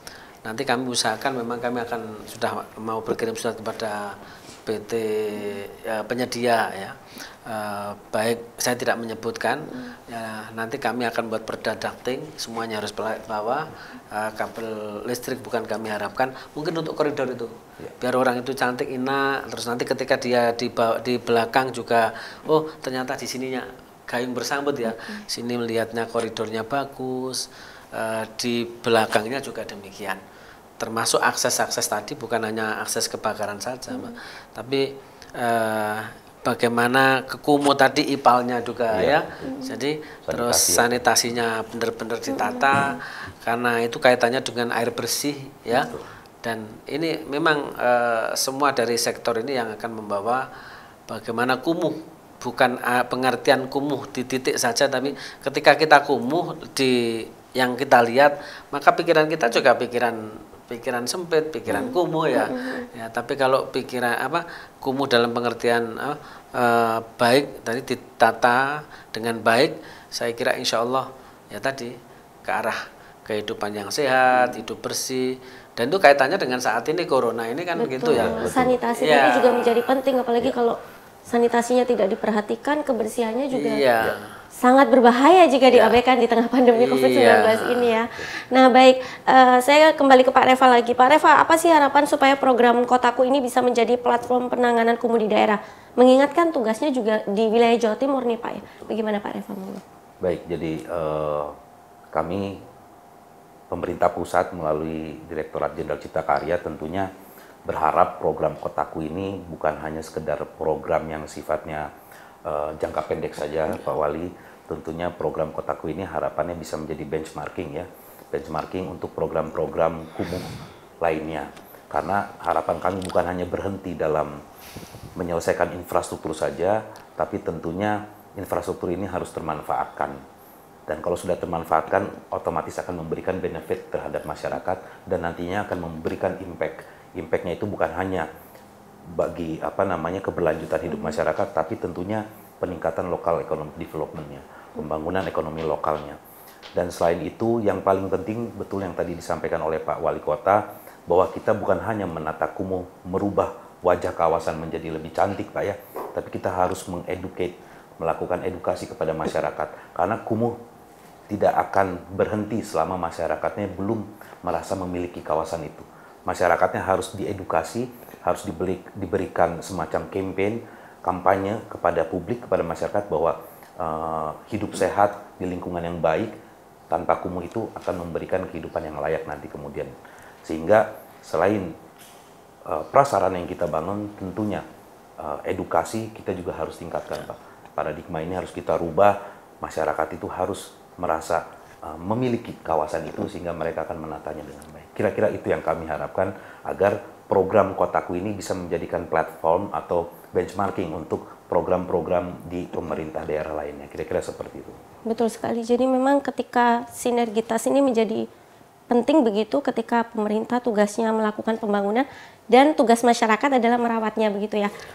nanti kami usahakan memang kami akan sudah mau berkirim surat kepada PT ya, penyedia ya. Uh, baik saya tidak menyebutkan. Hmm. ya, nanti kami akan buat perda ducting semuanya harus bawa uh, kabel listrik bukan kami harapkan. Mungkin untuk koridor itu ya. biar orang itu cantik enak. Terus nanti ketika dia di di belakang juga oh ternyata di sininya gayung bersambut ya. Hmm. sini melihatnya koridornya bagus di belakangnya juga demikian termasuk akses-akses tadi bukan hanya akses kebakaran saja, hmm. tapi eh, bagaimana kekumuh tadi ipalnya juga iya. ya. Hmm. Jadi Sanitasi terus sanitasinya benar-benar ditata hmm. karena itu kaitannya dengan air bersih ya. Betul. Dan ini memang eh, semua dari sektor ini yang akan membawa bagaimana kumuh bukan pengertian kumuh di titik saja tapi ketika kita kumuh di yang kita lihat maka pikiran kita juga pikiran pikiran sempit, pikiran hmm. kumuh ya. Hmm. Ya, tapi kalau pikiran apa kumuh dalam pengertian uh, uh, baik tadi ditata dengan baik, saya kira insya Allah ya tadi ke arah kehidupan yang sehat, hmm. hidup bersih, dan itu kaitannya dengan saat ini corona ini kan begitu ya. Sanitasi ya. ini juga menjadi penting apalagi ya. kalau sanitasinya tidak diperhatikan, kebersihannya juga. Iya. Ya sangat berbahaya jika ya. diabaikan di tengah pandemi iya. COVID-19 ini ya. Nah baik, uh, saya kembali ke Pak Reva lagi. Pak Reva, apa sih harapan supaya program Kotaku ini bisa menjadi platform penanganan kumuh di daerah? Mengingatkan tugasnya juga di wilayah Jawa Timur nih Pak ya. Bagaimana Pak Reva? Baik, jadi uh, kami pemerintah pusat melalui Direktorat Jenderal Cipta Karya tentunya berharap program Kotaku ini bukan hanya sekedar program yang sifatnya uh, jangka pendek saja, Pak Wali. Tentunya program Kotaku ini harapannya bisa menjadi benchmarking ya, benchmarking untuk program-program kumuh lainnya. Karena harapan kami bukan hanya berhenti dalam menyelesaikan infrastruktur saja, tapi tentunya infrastruktur ini harus termanfaatkan. Dan kalau sudah termanfaatkan, otomatis akan memberikan benefit terhadap masyarakat dan nantinya akan memberikan impact. Impactnya itu bukan hanya bagi apa namanya keberlanjutan hidup masyarakat, tapi tentunya peningkatan lokal economic developmentnya, pembangunan ekonomi lokalnya. Dan selain itu, yang paling penting betul yang tadi disampaikan oleh Pak Wali Kota, bahwa kita bukan hanya menata kumuh, merubah wajah kawasan menjadi lebih cantik Pak ya, tapi kita harus mengeducate, melakukan edukasi kepada masyarakat. Karena kumuh tidak akan berhenti selama masyarakatnya belum merasa memiliki kawasan itu. Masyarakatnya harus diedukasi, harus diberi, diberikan semacam campaign, kampanye kepada publik, kepada masyarakat bahwa uh, hidup sehat di lingkungan yang baik tanpa kumuh itu akan memberikan kehidupan yang layak nanti kemudian. Sehingga selain uh, prasarana yang kita bangun, tentunya uh, edukasi kita juga harus tingkatkan, Pak. Paradigma ini harus kita rubah, masyarakat itu harus merasa uh, memiliki kawasan itu sehingga mereka akan menatanya dengan baik. Kira-kira itu yang kami harapkan agar program Kotaku ini bisa menjadikan platform atau benchmarking untuk program-program di pemerintah daerah lainnya. Kira-kira seperti itu. Betul sekali. Jadi memang ketika sinergitas ini menjadi penting begitu ketika pemerintah tugasnya melakukan pembangunan dan tugas masyarakat adalah merawatnya begitu ya.